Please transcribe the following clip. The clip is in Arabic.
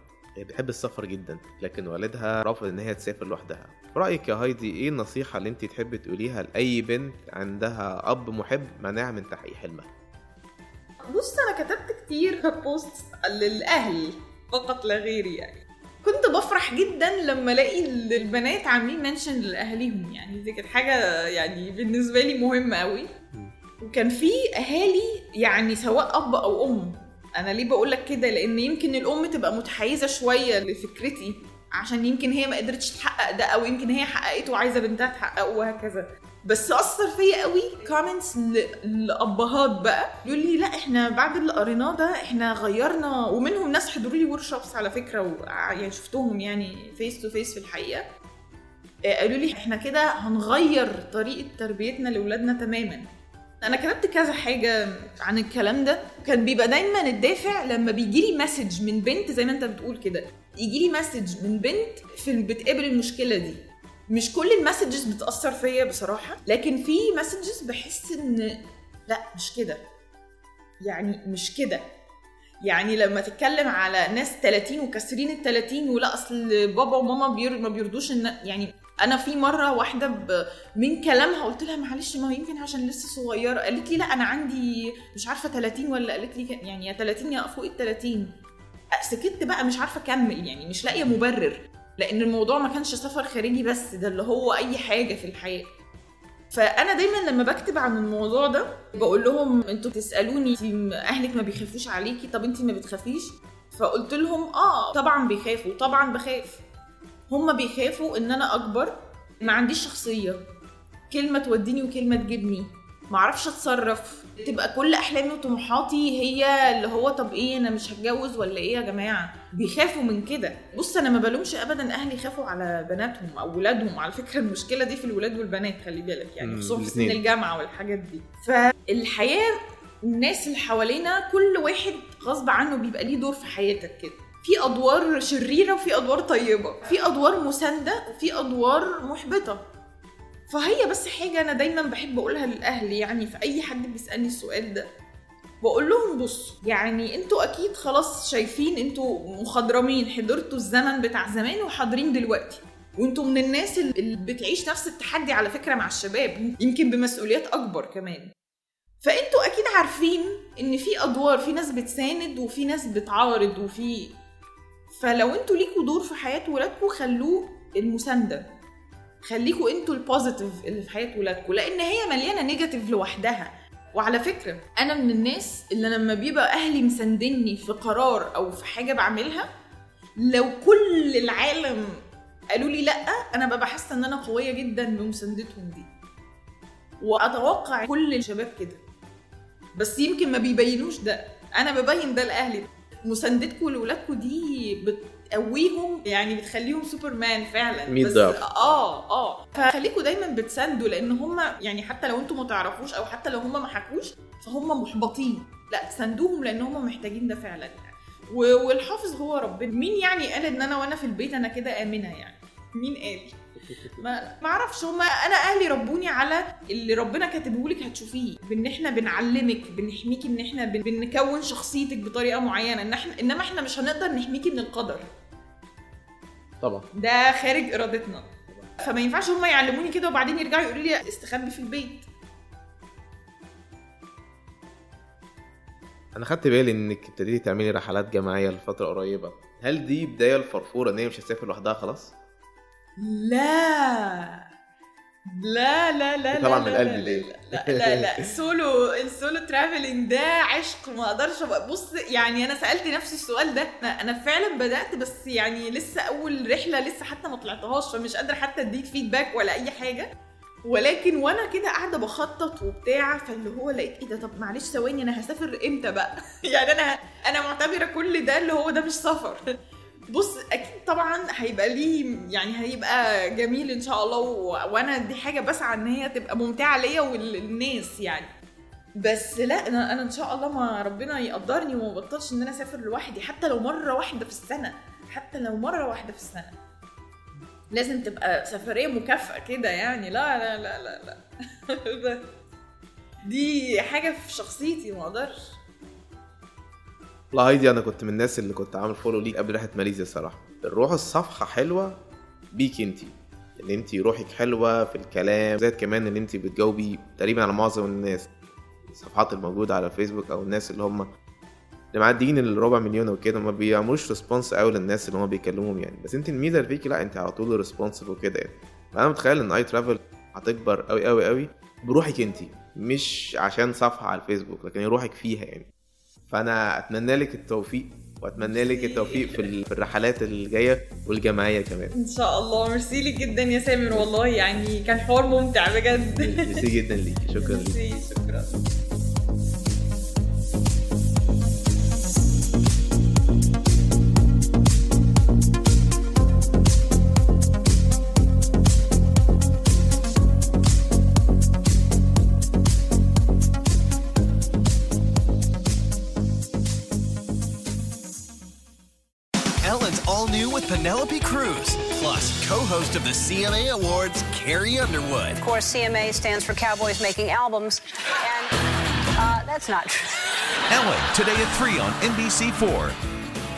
بتحب السفر جدا لكن والدها رافض إن هي تسافر لوحدها. رأيك يا هايدي إيه النصيحة اللي انت تحبي تقوليها لأي بنت عندها أب محب منعها من تحقيق حلمها؟ بص أنا كتبت كتير بوست للأهل فقط لا غير يعني. كنت بفرح جدا لما ألاقي البنات عاملين منشن لأهاليهم يعني. دي كانت حاجة يعني بالنسبة لي مهمة قوي وكان في أهالي يعني سواء أب أو أم أنا ليه بقول لك كده؟ لأن يمكن الأم تبقى متحيزة شوية لفكرتي عشان يمكن هي ما قدرتش تحقق ده أو يمكن هي حققته وعايزة بنتها تحققه وهكذا. بس أثر فيا قوي كومنتس لأبهات بقى. يقول لي لا إحنا بعد اللي قريناه ده إحنا غيرنا. ومنهم ناس حضروا لي ورك على فكرة و... يعني شفتهم يعني فيس تو فيس في الحقيقة. آه، قالوا لي إحنا كده هنغير طريقة تربيتنا لأولادنا تماما. أنا كتبت كذا حاجة عن الكلام ده كان بيبقى دايما الدافع لما بيجي لي مسج من بنت زي ما أنت بتقول كده يجي لي مسج من بنت في بتقابل المشكلة دي. مش كل المسجز بتأثر فيا بصراحة لكن في مسجز بحس إن لأ مش كده. يعني مش كده. يعني لما تتكلم على ناس 30 وكسرين ال 30 ولا أصل بابا وماما بير ما بيرضوش ان يعني أنا في مرة واحدة. من كلامها قلت لها معلش ما يمكن عشان لسه صغيرة. قالت لي لا أنا عندي مش عارفة 30 ولا قالت لي يعني يا 30 يا فوق ال 30 سكت بقى مش عارفة أكمل يعني مش لاقية مبرر. لأن الموضوع ما كانش سفر خارجي بس ده اللي هو أي حاجة في الحياة. فأنا دايما لما بكتب عن الموضوع ده بقول لهم أنتوا بتسألوني أهلك ما بيخافوش عليكي؟ طب انت ما بتخافيش؟ فقلت لهم آه طبعا بيخافوا طبعا بخاف. هما بيخافوا إن أنا أكبر ما عنديش شخصية. كلمة توديني وكلمة تجيبني. ما أعرفش أتصرف. تبقى كل أحلامي وطموحاتي هي اللي هو طب إيه أنا مش هتجوز ولا إيه يا جماعة؟ بيخافوا من كده. بص أنا ما بلومش ابدا أهلي يخافوا على بناتهم أو ولادهم. على فكرة المشكلة دي في الولاد والبنات خلي بالك يعني خصوصا في سن. الجامعة والحاجات دي. فالحياة الناس اللي حوالينا كل واحد غصب عنه بيبقى ليه دور في حياتك كده. في أدوار شريرة وفي أدوار طيبة في أدوار مساندة وفي أدوار محبطة. فهي بس حاجة أنا دايما بحب أقولها للأهل يعني في أي حد بيسألني السؤال ده بقول لهم بصوا يعني أنتوا أكيد خلاص شايفين أنتوا مخضرمين حضرتوا الزمن بتاع زمان وحاضرين دلوقتي. وأنتوا من الناس اللي بتعيش نفس التحدي على فكرة مع الشباب يمكن بمسؤوليات أكبر كمان. فأنتوا أكيد عارفين إن في أدوار في ناس بتساند وفي ناس بتعارض وفي فلو أنتوا ليكوا دور في حياة ولادكم خلوه المساندة. خليكوا أنتوا البوزيتيف اللي في حياة ولادكم لأن هي مليانة نيجاتيف لوحدها. وعلى فكرة أنا من الناس اللي لما بيبقى أهلي مساندني في قرار أو في حاجة بعملها لو كل العالم قالوا لي لأ أنا ببقى حاسة إن أنا قوية جدا بمساندتهم دي. وأتوقع كل الشباب كده. بس يمكن ما بيبينوش ده. أنا ببين ده لأهلي. مساندتكم لاولادكم دي بتقويهم يعني بتخليهم سوبرمان فعلا. 100 بس ضعف. آه آه. فخليكم دايما بتساندوا لأن هم يعني حتى لو أنتم ما تعرفوش أو حتى لو هم ما حكوش فهم محبطين. لأ ساندوهم لأن هم محتاجين ده فعلا. يعني. والحافظ هو ربنا. مين يعني قال إن أنا وأنا في البيت أنا كده آمنة يعني؟ مين قال؟ ما ما أعرفش هما أنا أهلي ربوني على اللي ربنا كاتبه لك هتشوفيه. بان إحنا بنعلمك بنحميكي ان إحنا بن- بنكون شخصيتك بطريقة معينة. إن إحنا إنما إحنا مش هنقدر نحميكي من القدر. طبعا. ده خارج إرادتنا. فما ينفعش هما يعلموني كده وبعدين يرجعوا يقولوا لي استخبي في البيت. أنا خدت بالي إنك ابتديتي تعملي رحلات جماعية لفترة قريبة. هل دي بداية الفرفورة إن هي مش هتسافر لوحدها خلاص؟ لا. لا لا لا طبعا لا من لا قلبي لا ليه؟ لا لا لا السولو السولو ترافلينج ده عشق ما أقدرش بص يعني أنا سألت نفسي السؤال ده أنا فعلا بدأت بس يعني لسه أول رحلة لسه حتى ما طلعتهاش فمش قادرة حتى أديك فيدباك ولا أي حاجة. ولكن وأنا كده قاعدة بخطط وبتاع فاللي هو لقيت إيه ده؟ طب معلش ثواني أنا هسافر إمتى بقى؟ يعني أنا أنا معتبرة كل ده اللي هو ده مش سفر. بص طبعا هيبقى ليه يعني هيبقى جميل إن شاء الله. وأنا دي حاجة بسعى إن هي تبقى ممتعة ليا وللناس يعني. بس لا أنا أنا إن شاء الله ما ربنا يقدرني وما بطلش إن أنا أسافر لوحدي حتى لو مرة واحدة في السنة حتى لو مرة واحدة في السنة. لازم تبقى سفرية مكافأة كده يعني. لا لا لا لا لا. دي حاجة في شخصيتي ما أقدرش. لا هايدي أنا كنت من الناس اللي كنت عامل فولو ليك قبل رحلة ماليزيا الصراحة. الروح الصفحة حلوة بيك انتي. ان انتي روحك حلوة في الكلام زائد كمان ان انتي بتجاوبي تقريبا على معظم الناس. الصفحات الموجودة على الفيسبوك أو الناس اللي هم اللي معديين الربع مليون وكده ما بيعملوش ريسبونس قوي للناس اللي هم بيكلموهم يعني. بس انت الميزة اللي فيكي لا انت على طول ريسبونسيف وكده يعني. أنا متخيل إن اي ترافل هتكبر قوي قوي قوي بروحك انت مش عشان صفحة على الفيسبوك لكن روحك فيها يعني. فأنا أتمنى لك التوفيق. وأتمنى لك التوفيق في ال- في الرحلات الجاية والجماعيه كمان. إن شاء الله. ميرسي لك جدا يا سامر والله يعني كان حوار ممتع بجد. ميرسي جدا ليكي شكرا ليكي شكرا. CMA Awards, Carrie Underwood. Of course, CMA stands for Cowboys Making Albums, and uh, that's not true. Ellen, today at 3 on NBC4.